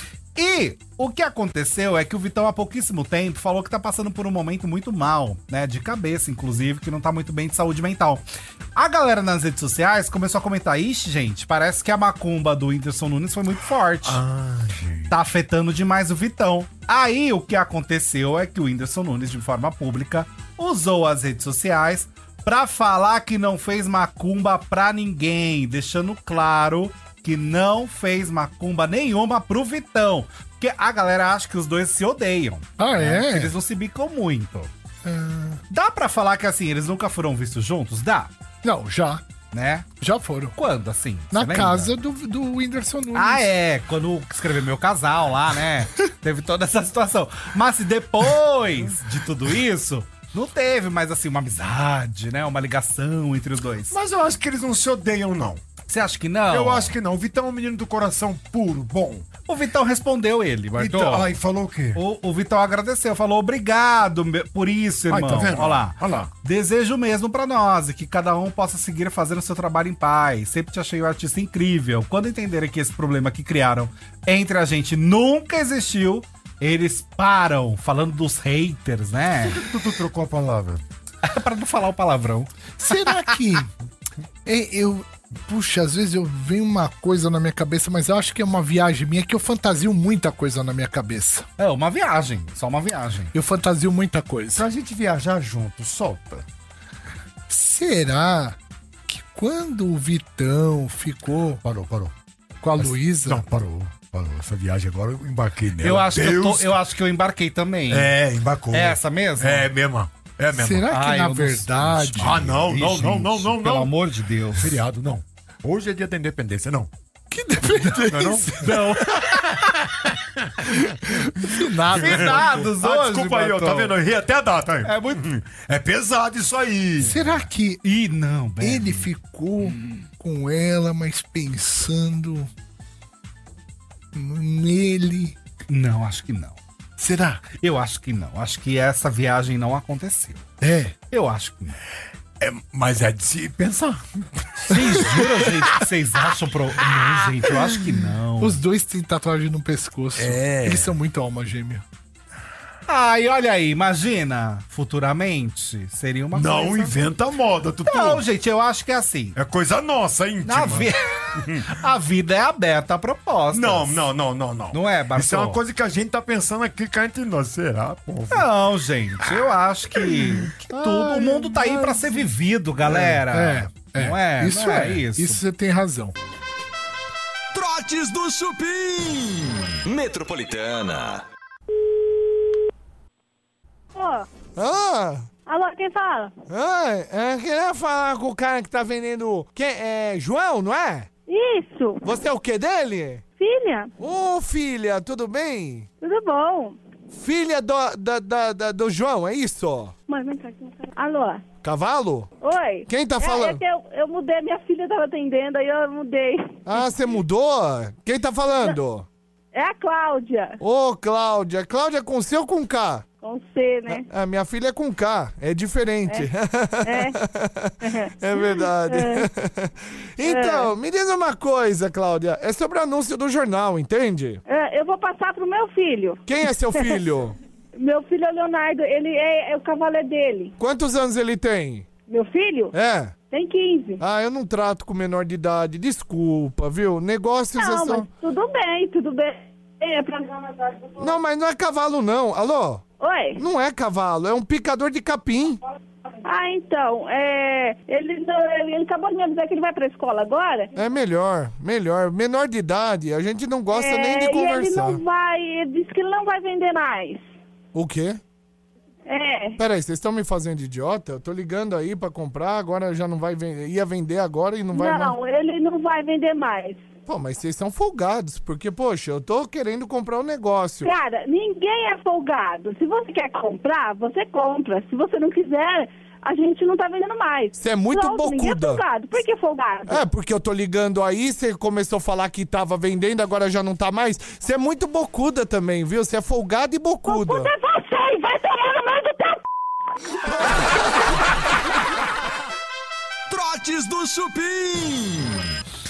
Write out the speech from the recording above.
E o que aconteceu é que o Vitão, há pouquíssimo tempo, falou que tá passando por um momento muito mal, né? De cabeça, inclusive, que não tá muito bem de saúde mental. A galera nas redes sociais começou a comentar: ixi, gente, parece que a macumba do Whindersson Nunes foi muito forte Ah, gente. tá afetando demais o Vitão. Aí o que aconteceu é que o Whindersson Nunes, de forma pública, usou as redes sociais pra falar que não fez macumba pra ninguém, deixando claro que não fez macumba nenhuma pro Vitão. Porque a galera acha que os dois se odeiam. Ah, É. né? Eles não se bicam muito. Dá pra falar que assim, eles nunca foram vistos juntos? Dá. Não, já. né? Já foram. Quando, assim? Na Você lembra? casa do, do Whindersson Nunes. Ah, é. Quando escreveu meu casal lá, né? teve toda essa situação. Mas se depois de tudo isso, não teve mais assim uma amizade, né? Uma ligação entre os dois. Mas eu acho que eles não se odeiam, não. Você acha que não? Eu acho que não. O Vitão é um menino do coração puro, bom. O Vitão respondeu ele, Bartô. Então, aí falou o quê? O, o Vitão agradeceu, falou obrigado me- por isso, Ai, irmão. tá vendo? Olha lá. Olha lá. Desejo mesmo pra nós e que cada um possa seguir fazendo seu trabalho em paz. Sempre te achei um artista incrível. Quando entenderem que esse problema que criaram entre a gente nunca existiu, eles param, falando dos haters, né? Tu trocou a palavra. Pra não falar o palavrão. Será que. É, eu. Puxa, às vezes eu venho uma coisa na minha cabeça, mas eu acho que é uma viagem minha que eu fantasio muita coisa na minha cabeça. É uma viagem, só uma viagem. Eu fantasio muita coisa. Pra gente viajar junto, solta. Será que quando o Vitão ficou Parou, parou. com a Luísa. Não, parou. Parou. Essa viagem agora eu embarquei nela. Eu acho, que eu, tô- Deus. eu acho que eu embarquei também. É, embarcou. É essa mesmo? É mesmo. É mesmo. Será que Ai, eu na não- verdade. Ah, não, Ih, não, gente, não, não, não, não. Pelo amor de Deus. Feriado, não. Hoje é dia da independência, não. Que dependência. Não, Ah, Não. Nada. Finados hoje, Ah, desculpa aí, ó. Bartô. Tá vendo? Eu errei até a data aí. É muito... É pesado isso aí. Será que Ih, não, velho. ele ficou com ela, mas pensando nele? Não, acho que não. Será? Eu acho que não. Acho que essa viagem não aconteceu. É. Eu acho que não. é mas é de se pensar. Vocês juram, gente, que vocês acham pro. Não, gente, eu acho que não. Os dois têm tatuagem no pescoço. É. Eles são muito alma gêmea. Ai, olha aí, imagina. Futuramente seria uma não coisa. inventa moda, Tutu. Não, gente, eu acho que é assim. É coisa nossa, íntima. Na vi... a vida é aberta a propostas. Não, não, não, não, não. Não é, Bartô? Isso é uma coisa que a gente tá pensando aqui cá entre nós. Será, povo? Não, gente, eu acho que, que tudo, o mundo tá aí pra ser vivido, galera. Não é? Isso Não é. isso. você tem razão. Trotes do Chupim. Metropolitana. Ô, Ah, alô, quem fala? ah, é, queria falar com o cara que tá vendendo. Que, é João, não é? Isso, Você é o que dele? filha, Ô filha, tudo bem? tudo bom? Filha do, da, da- da- do João, é isso? Mãe, vem cá. vem cá. Alô, Cavalo? oi. Quem tá É, falando? É, que eu, eu mudei, minha filha tava atendendo, aí eu mudei. Ah, você mudou? Quem tá falando? É a Cláudia, Ô, Cláudia. Cláudia com C ou com K? com C, né? A minha filha é com K, é diferente. É. É, verdade. Então, me diz uma coisa, Cláudia. É sobre o anúncio do jornal, entende? É, eu vou passar pro meu filho. Quem é seu filho? Meu filho é o Leonardo, ele é, é o cavaleiro dele. Quantos anos ele tem? Meu filho É. tem 15. Ah, eu não trato com menor de idade. Desculpa, viu? Negócios é Não, só. mas tudo bem, tudo bem. É pra... Não, mas não é cavalo, não. Alô? Oi? Não é cavalo, é um picador de capim. Ah, então, é, ele, não- ele ele acabou de me avisar que ele vai pra escola agora. É melhor, melhor. Menor de idade, a gente não gosta É, nem de E ele conversar. não vai, ele disse que ele não vai vender mais. O quê? É, Peraí, vocês estão me fazendo de idiota? Eu tô ligando aí pra comprar, agora já não vai vender. Ia vender agora e não vai mais. não, ele não vai vender mais. Pô, mas vocês são folgados, porque, poxa, eu tô querendo comprar um negócio. Cara, ninguém é folgado. Se você quer comprar, você compra. Se você não quiser, a gente não tá vendendo mais. Você é muito Pronto, ninguém é bocuda. folgado. Por que folgado? É, porque eu tô ligando aí, você começou a falar que tava vendendo, agora já não tá mais. Você é muito bocuda também, viu? Você é folgada e bocuda. Bocuda é você, vai tomar no meio do teu Trotes do Chupim.